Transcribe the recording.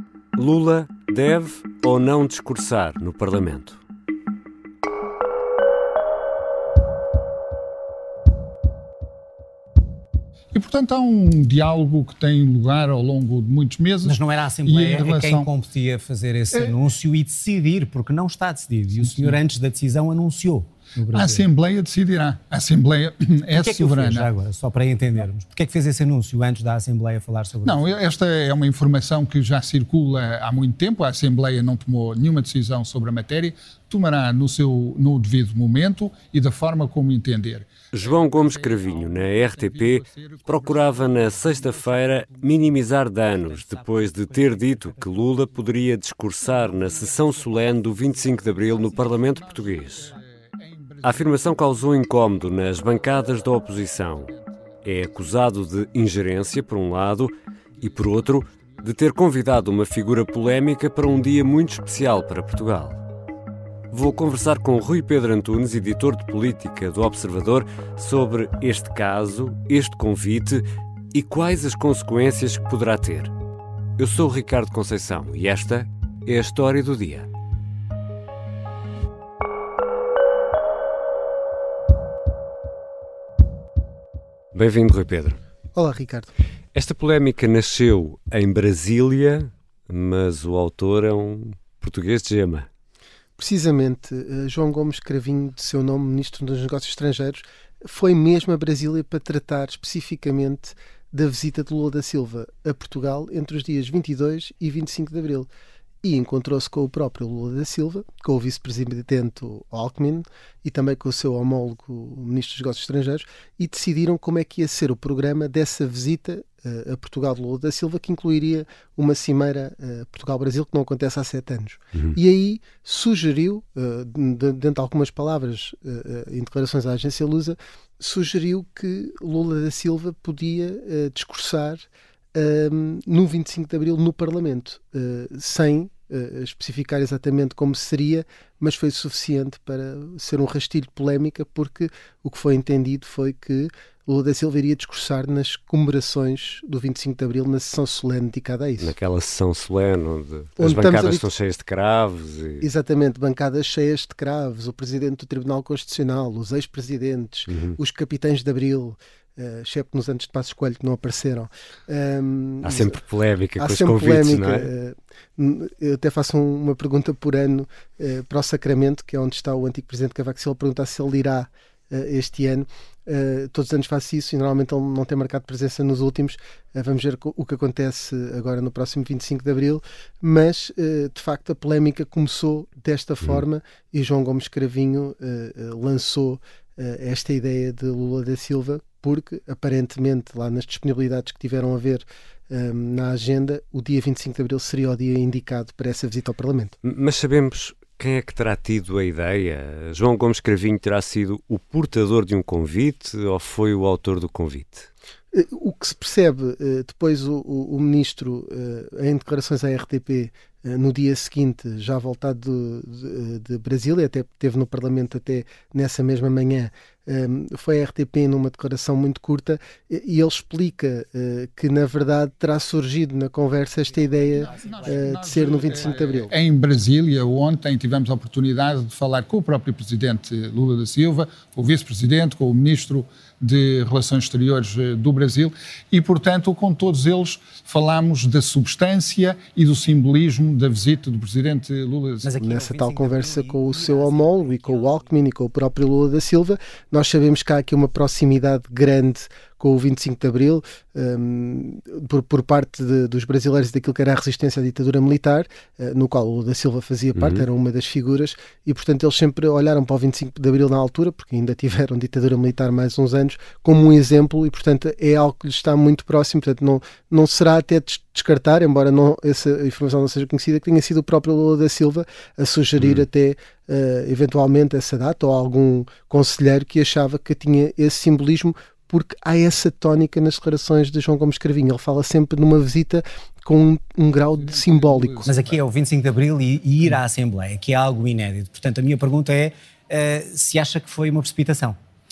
Lula deve ou não discursar no Parlamento? E, portanto, há um diálogo que tem lugar ao longo de muitos meses. Mas não era a Assembleia relação... quem competia fazer esse é... anúncio e decidir, porque não está decidido. E o senhor, antes da decisão, anunciou. A Assembleia decidirá. A Assembleia é que é soberana. Que agora, só para entendermos. Porquê é que fez esse anúncio antes da Assembleia falar sobre não, isso? Não, esta é uma informação que já circula há muito tempo. A Assembleia não tomou nenhuma decisão sobre a matéria. Tomará no seu no devido momento e da forma como entender. João Gomes Cravinho, na RTP, procurava na sexta-feira minimizar danos depois de ter dito que Lula poderia discursar na sessão solene do 25 de abril no Parlamento Português. A afirmação causou incómodo nas bancadas da oposição. É acusado de ingerência, por um lado, e, por outro, de ter convidado uma figura polémica para um dia muito especial para Portugal. Vou conversar com Rui Pedro Antunes, editor de política do Observador, sobre este caso, este convite e quais as consequências que poderá ter. Eu sou Ricardo Conceição e esta é a história do dia. Bem-vindo, Rui Pedro. Olá, Ricardo. Esta polémica nasceu em Brasília, mas o autor é um português de gema. Precisamente, eh, João Gomes Cravinho, de seu nome Ministro dos Negócios Estrangeiros, foi mesmo a Brasília para tratar especificamente da visita de Lula da Silva a Portugal entre os dias 22 e 25 de abril e encontrou-se com o próprio Lula da Silva, com o vice-presidente Alckmin e também com o seu homólogo, o ministro dos Negócios Estrangeiros, e decidiram como é que ia ser o programa dessa visita uh, a Portugal de Lula da Silva, que incluiria uma cimeira uh, Portugal-Brasil, que não acontece há sete anos. Uhum. E aí sugeriu, uh, dentro de algumas palavras em declarações à agência Lusa, sugeriu que Lula da Silva podia discursar no 25 de Abril no Parlamento, uh, sem uh, especificar exatamente como seria, mas foi suficiente para ser um rastilho de polémica, porque o que foi entendido foi que Lula da Silva iria discursar nas comemorações do 25 de Abril, na sessão solene dedicada a isso. Naquela sessão solene onde, onde as bancadas estão cheias de cravos. E... Exatamente, bancadas cheias de cravos, o Presidente do Tribunal Constitucional, os ex-presidentes, uhum. os capitães de Abril, uh, excepto nos anos de Passos Coelho que não apareceram. Um, há sempre polémica com os convites, polémica, não é? Uh, eu até faço um, uma pergunta por ano uh, para o Sacramento, que é onde está o antigo presidente Cavaco Silva, perguntar se ele irá este ano. Uh, todos os anos faço isso e normalmente ele não tem marcado presença nos últimos. Uh, vamos ver o que acontece agora no próximo 25 de Abril. Mas, uh, de facto, a polémica começou desta hum. forma e João Gomes Cravinho lançou esta ideia de Lula da Silva porque aparentemente lá nas disponibilidades que tiveram a ver um, na agenda, o dia 25 de Abril seria o dia indicado para essa visita ao Parlamento. Mas sabemos quem é que terá tido a ideia? João Gomes Cravinho terá sido o portador de um convite ou foi o autor do convite? Eh, o que se percebe, eh, depois o, o, o ministro, eh, em declarações à RTP, no dia seguinte, já voltado de, de, de Brasília, até teve no Parlamento até nessa mesma manhã, foi a RTP numa declaração muito curta e ele explica uh, que, na verdade, terá surgido na conversa esta ideia uh, de ser no 25 de Abril. Em Brasília, ontem, tivemos a oportunidade de falar com o próprio presidente Lula da Silva, com o vice-presidente, com o ministro de Relações Exteriores eh, do Brasil e, portanto, com todos eles falámos da substância e do simbolismo da visita do presidente Lula da Silva. Nessa tal conversa com o seu homólogo e com o Alckmin e com o próprio Lula da Silva, nós sabemos que há aqui uma proximidade grande com o 25 de Abril, um, por, por, parte de, dos brasileiros daquilo que era a resistência à ditadura militar, uh, no qual o da Silva fazia parte, uhum. era uma das figuras, e portanto eles sempre olharam para o 25 de Abril na altura, porque ainda tiveram ditadura militar mais uns anos, como um exemplo, e portanto é algo que lhes está muito próximo, portanto não, não será até descartar, embora não, essa informação não seja conhecida, que tenha sido o próprio Lula da Silva a sugerir uhum. até uh, eventualmente essa data, ou algum conselheiro que achava que tinha esse simbolismo porque há essa tónica nas declarações de João Gomes Cravinho. Ele fala sempre numa visita com um, um, grau de simbólico. Mas aqui é o 25 de Abril e, e ir à Assembleia, que é algo inédito. Portanto, a minha pergunta é uh, se acha que foi uma precipitação.